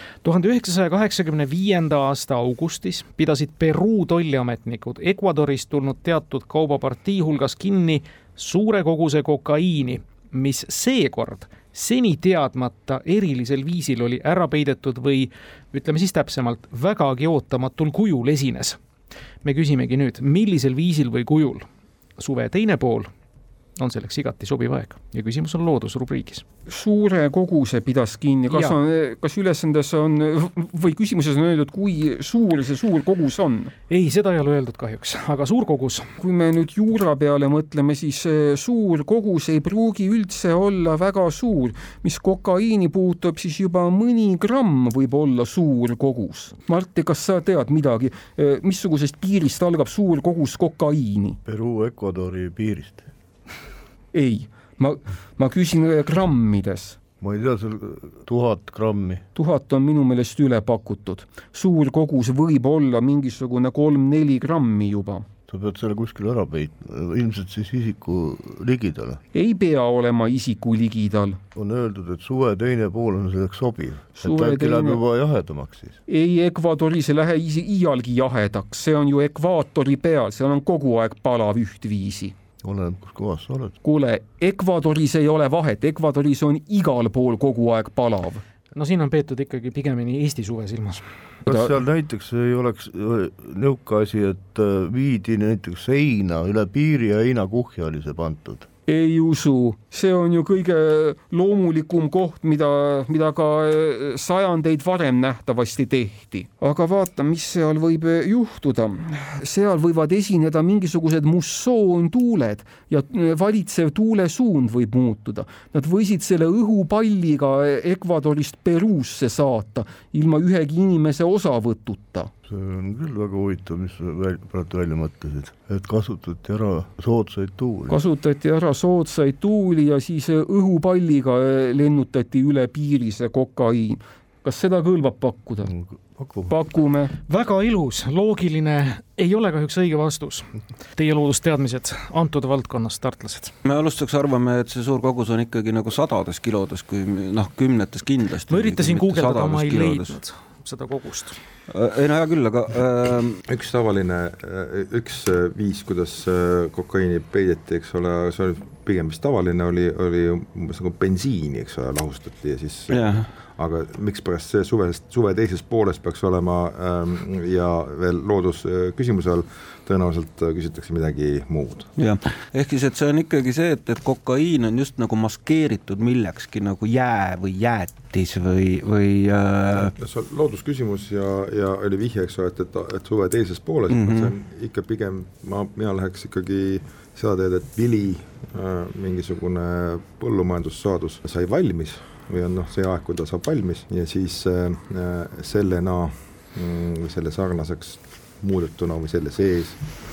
tuhande üheksasaja kaheksakümne viienda aasta augustis pidasid Peruu tolliametnikud Ecuadorist tulnud teatud kaubapartii hulgas kinni suure koguse kokaiini, mis seekord seni teadmata erilisel viisil oli ära peidetud või ütleme siis täpsemalt, vägagi ootamatul kujul esines. me küsimegi nüüd, millisel viisil või kujul? suve teine pool on selleks igati sobiv aeg ja küsimus on loodusrubriigis. suure koguse pidas kinni, kas ja. on, kas ülesandes on või küsimuses on öeldud, kui suur see suur kogus on? ei, seda ei ole öeldud kahjuks, aga suur kogus. kui me nüüd juura peale mõtleme, siis eh, suur kogus ei pruugi üldse olla väga suur. mis kokaiini puutub, siis juba mõni gramm võib olla suur kogus. Martti, kas sa tead midagi, eh, missugusest piirist algab suur kogus kokaiini? Peruu Ecuadori piirist ei, ma, ma küsin grammides ma ei tea, seal tuhat grammi. tuhat on minu meelest üle pakutud. suur kogus võib olla mingisugune kolm-neli grammi juba. sa pead selle kuskile ära peitma, ilmselt siis isiku ligidal. ei pea olema isiku ligidal. on öeldud, et suve teine pool on selleks sobiv. et äkki teine... läheb juba jahedamaks siis? ei, Ecuadoris ei lähe iialgi jahedaks, see on ju ekvaatori peal, seal on kogu aeg palav ühtviisi oleneb, kus kohas sa oled. kuule, Ecuadoris ei ole vahet, Ecuadoris on igal pool kogu aeg palav. no siin on peetud ikkagi pigemini Eesti suve silmas. kas seal näiteks ei oleks niisugune asi, et äh, viidi näiteks heina üle piiri ja heinakuhja oli see pandud? Ei usu, see on ju kõige loomulikum koht, mida, mida ka eh, sajandeid varem nähtavasti tehti. aga vaata, mis seal võib eh, juhtuda. seal võivad esineda mingisugused mussoontuuled ja eh, valitsev tuulesuund võib muutuda. Nad võisid selle õhupalliga Ecuadorist Peruusse saata ilma ühegi inimese osavõtuta see on küll väga huvitav, mis sa praegu välja mõtlesid, et kasutati ära soodsaid tuuli. kasutati ära soodsaid tuuli ja siis õhupalliga lennutati üle piiri see kokaiin. kas seda kõlbab pakkuda? pakume. pakume. väga ilus, loogiline, ei ole kahjuks õige vastus. Teie loodusteadmised antud valdkonnas, tartlased? me alustuseks arvame, et see suur kogus on ikkagi nagu sadades kilodes, kui noh, kümnetes kindlasti. ma üritasin guugeldada, ma ei leidnud seda kogust? Ei no hea küll, aga äh... üks tavaline, üks viis, kuidas kokaiini peideti, eks ole, see oli pigem vist tavaline, oli, oli umbes nagu bensiini, eks ole, lahustati ja siis yeah. aga mikspärast see suvest, suve teises pooles peaks olema ähm, ja veel loodus küsimuse all tõenäoliselt äh, küsitakse midagi muud. jah, ehk siis, et see on ikkagi see, et, et kokaiin on just nagu maskeeritud millekski nagu jää või jäätis või, või äh.... see on loodusküsimus ja, ja oli vihje, eks ole, et, et, et suve teises pooles mm, -hmm. see on ikka pigem, ma, mina läheks ikkagi seda teed, et vili äh,, mingisugune põllumajandussaadus sai valmis või on noh, see aeg, kui ta saab valmis ja siis äh, sellena mm, selle sarnaseks muudetuna või selle sees.